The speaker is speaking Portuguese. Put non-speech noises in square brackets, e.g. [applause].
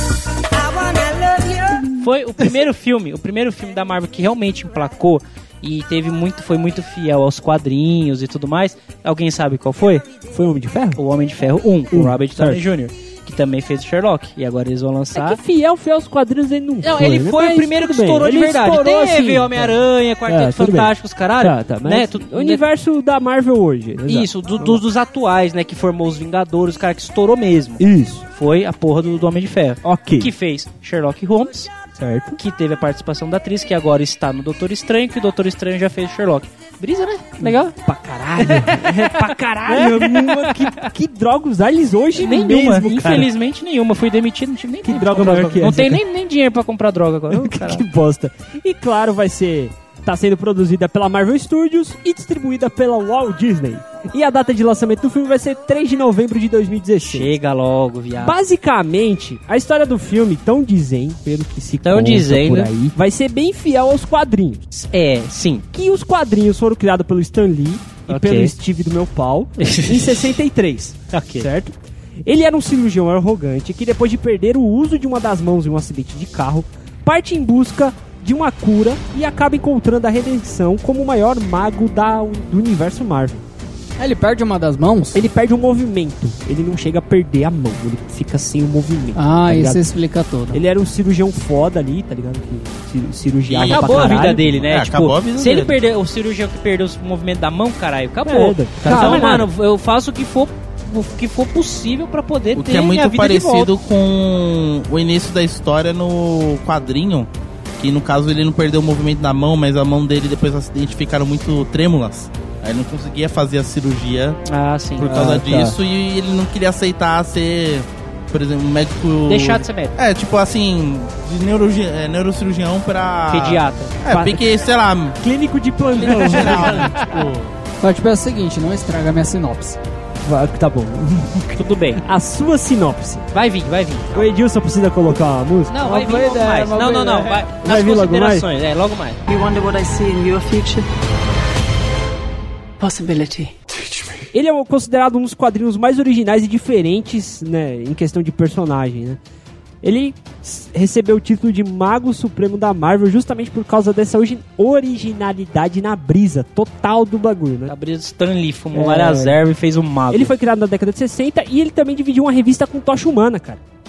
Foi [laughs] o primeiro filme, o primeiro filme da Marvel que realmente emplacou e teve muito, foi muito fiel aos quadrinhos e tudo mais. Alguém sabe qual foi? Foi Homem de Ferro? O Homem de Ferro 1, o Um, Robert Downey Jr., que também fez o Sherlock. E agora eles vão lançar. É que fiel, fiel aos quadrinhos ele não Não, ele foi o né? mas primeiro que tudo bem. estourou de Ele verdade. estourou, Teve assim, Homem-Aranha, Quarteto É, tudo bem. Fantástico, os caralho. Tá, tá, mas né? Tu- o universo da Marvel hoje. exato. Isso, do- dos- dos atuais, né? Que formou os Vingadores, o cara que estourou mesmo. Isso. Foi a porra do, do Homem de Ferro. Ok. Que fez Sherlock Holmes, Certo. que teve a participação da atriz, que agora está no Doutor Estranho, que o Doutor Estranho já fez Sherlock. Brisa, né? Legal? Pra caralho. é, pra caralho. Nenhuma- que, que droga usar eles hoje Nenhuma. mesmo, cara. Infelizmente nenhuma. Fui demitido, não tive nem Que tempo droga pra comprar maior que Não essa, tem cara. nem, nem dinheiro pra comprar [laughs] droga agora. Ô, caralho. [laughs] que bosta. E claro, vai ser. Tá sendo produzida pela Marvel Studios e distribuída pela Walt Disney. E a data de lançamento do filme vai ser 3 de novembro de 2016. Chega logo, viado. Basicamente, a história do filme, tão dizendo, pelo que se Tão conta dizendo. por aí, vai ser bem fiel aos quadrinhos. É, sim. Que os quadrinhos foram criados pelo Stan Lee e Ok. pelo Steve do meu pau [laughs] em 63, Ok. certo? Ele era um cirurgião arrogante que depois de perder o uso de uma das mãos em um acidente de carro, parte em busca de uma cura e acaba encontrando a redenção como o maior mago da- do universo Marvel. Ah, Ele perde uma das mãos? Ele perde o movimento, ele não chega a perder a mão, ele fica sem o movimento. Ah, tá ligado? isso explica tudo. Ele era um cirurgião foda ali, tá ligado? Que cir- cirurgiava E pra Acabou a caralho. vida dele, né? É, tipo, acabou a vida se ele dele. perder, o cirurgião que perdeu o movimento da mão, caralho, acabou. Merda. então, Caralho. mano, eu faço o que for, o que for possível pra poder O ter que é minha muito vida de volta. parecido com o início da história no quadrinho. Que no caso ele não perdeu o movimento da mão, mas a mão dele depois do acidente ficaram muito trêmulas. Aí ele não conseguia fazer a cirurgia Ah, sim. por causa disso e ele não queria aceitar ser, por exemplo, um médico. Deixar de ser médico. É, tipo assim, de neurogi- é, neurocirurgião Ah. pra. Pediatra. É, porque, sei lá, Clínico de [laughs] plantão. clínica geral, né? [laughs] tipo. Só tipo é o seguinte, não estraga minha sinopse. Vai, tá bom. Tudo bem. A sua sinopse. Vai vir, vai vir. O Edilson precisa colocar uma música? Não, vai vir boa logo ideia, mais. uma Não, não, boa não. ideia. Vai, Vai nas vir logo mais? considerações. É, logo mais. You wonder what I see in your future? Possibility. Ele é considerado um dos quadrinhos mais originais e diferentes, né, em questão de personagem, né? Ele s- recebeu o título de Mago Supremo da Marvel justamente por causa dessa origi- originalidade na brisa total do bagulho, né? A brisa do Stanley fumou É. é. a reserva e fez um mago. Ele foi criado na década de 60 e ele também dividiu uma revista com Tocha Humana, cara.